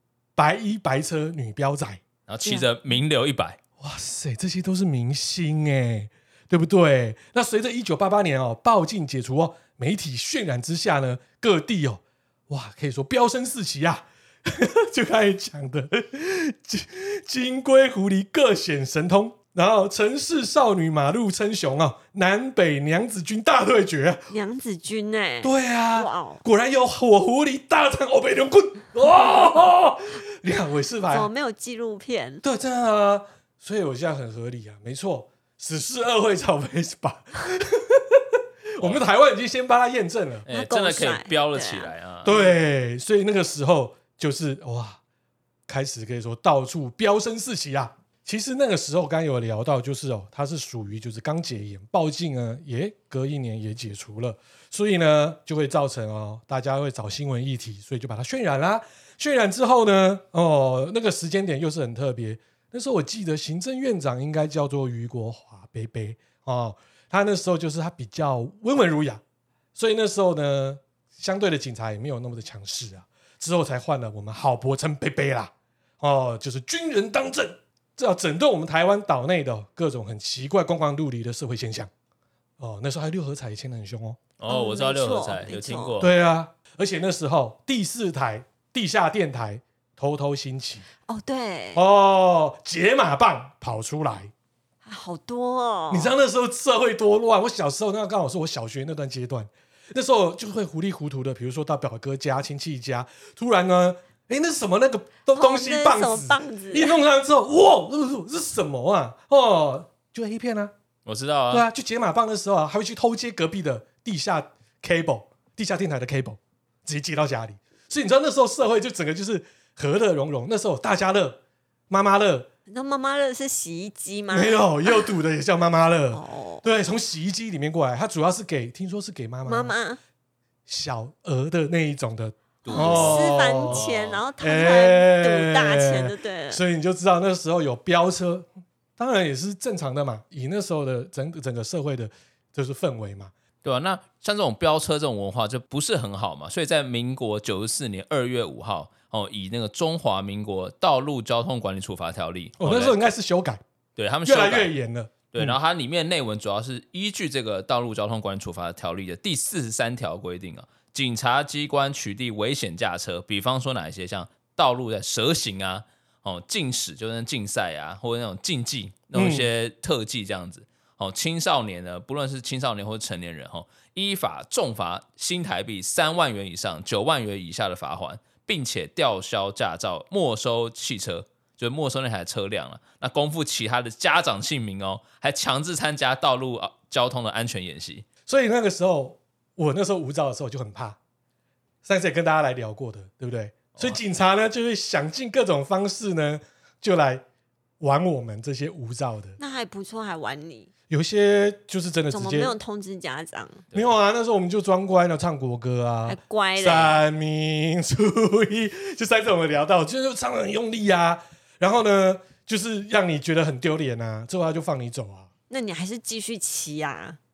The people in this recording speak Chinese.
白衣白车女标仔，然后骑着名流一百，哇塞，这些都是明星哎、对不对？那随着一九八八年哦暴禁解除哦，媒体渲染之下呢，各地哦，哇，可以说飙升四起啊。 就刚才讲的金金龟狐狸各显神通，然后城市少女马路称雄啊，南北娘子军大对决啊，娘子军哎、对哇啊哦，果然有火狐狸大战欧北流棍哦，两尾是牌怎么没有纪录片？对，真的啊，所以我现在很合理啊，没错，死侍二会找 Vespa，我们台湾已经先帮他验证了，哎、它够真的可帅以飙了对啊起来啊！对，所以那个时候就是哇，开始可以说到处飙升四起啊。其实那个时候刚有聊到，就是哦，它是属于就是刚解严，报禁呢也隔一年也解除了，所以呢就会造成哦，大家会找新闻议题，所以就把它渲染啦。渲染之后呢，哦，那个时间点又是很特别。那时候我记得行政院长应该叫做于国华贝贝哦，他那时候就是他比较温文儒雅，所以那时候呢，相对的警察也没有那么的强势啊。之后才换了我们郝柏村贝贝啦，哦，就是军人当政，这要整顿我们台湾岛内的各种很奇怪、光怪陆离的社会现象。哦，那时候还六合彩也签的很凶哦。哦，我知道没错六合彩没有听错过，对啊，而且那时候第四台地下电台偷偷兴起哦，对，哦，解码棒跑出来。啊好多哦。你知道那时候社会多乱？我小时候那刚好是我小学那段阶段，那时候就会糊里糊涂的，比如说到表哥家、亲戚家，突然呢，哎，那是什么那个东哦东西那是棒什么子，棒子一弄上去之后，哇，这是什么啊？哦，就 A 片啊，我知道对啊，啊，去解码棒的时候啊，还会去偷接隔壁的地下 cable、地下电台的 cable，直接接到家里。所以你知道那时候社会就整个就是和乐融融，那时候大家乐、妈妈乐，那妈妈乐是洗衣机吗？没有又赌的也叫妈妈乐。哦，对，从洗衣机里面过来，它主要是给，听说是给妈妈妈嗯妈小额的那一种的，赌哦吃饭钱，然后掏出哎来赌大钱，就对了。所以你就知道那时候有飙车，当然也是正常的嘛，以那时候的整整个社会的就是氛围嘛，对啊吧、那像这种飙车这种文化就不是很好嘛，所以在民国九十四年二月五号，哦，以那个《中华民国道路交通管理处罚条例》我、哦，那时候应该是修改，对哦他们修越改来越严了。对，嗯然后它里面内文主要是依据这个《道路交通管理处罚条例》的第四十三条规定啊，警察机关取缔危险驾车，比方说哪一些像道路的蛇行啊，哦，竞驶就是那竞赛啊，或者那种竞技那种一些特技这样子。哦，青少年呢，不论是青少年或是成年人，哦，依法重罚新台币三万元以上九万元以下的罚款，并且吊销驾照、没收汽车，就没收那台车辆了。那公布其他的家长姓名哦，还强制参加道路啊交通的安全演习。所以那个时候，我那时候无照的时候就很怕，上次也跟大家来聊过的，对不对？所以哦警察呢，就会想尽各种方式呢，就来玩我们这些无照的，那还不错，还玩你，有一些就是真的直怎么接没有通知家长？没有啊，那时候我们就装乖了，唱国歌啊还，乖嘞，三民主义， 就上次我们聊到，就是唱的很用力啊，然后呢，就是让你觉得很丢脸啊，最后他就放你走啊。那你还是继续骑啊？啊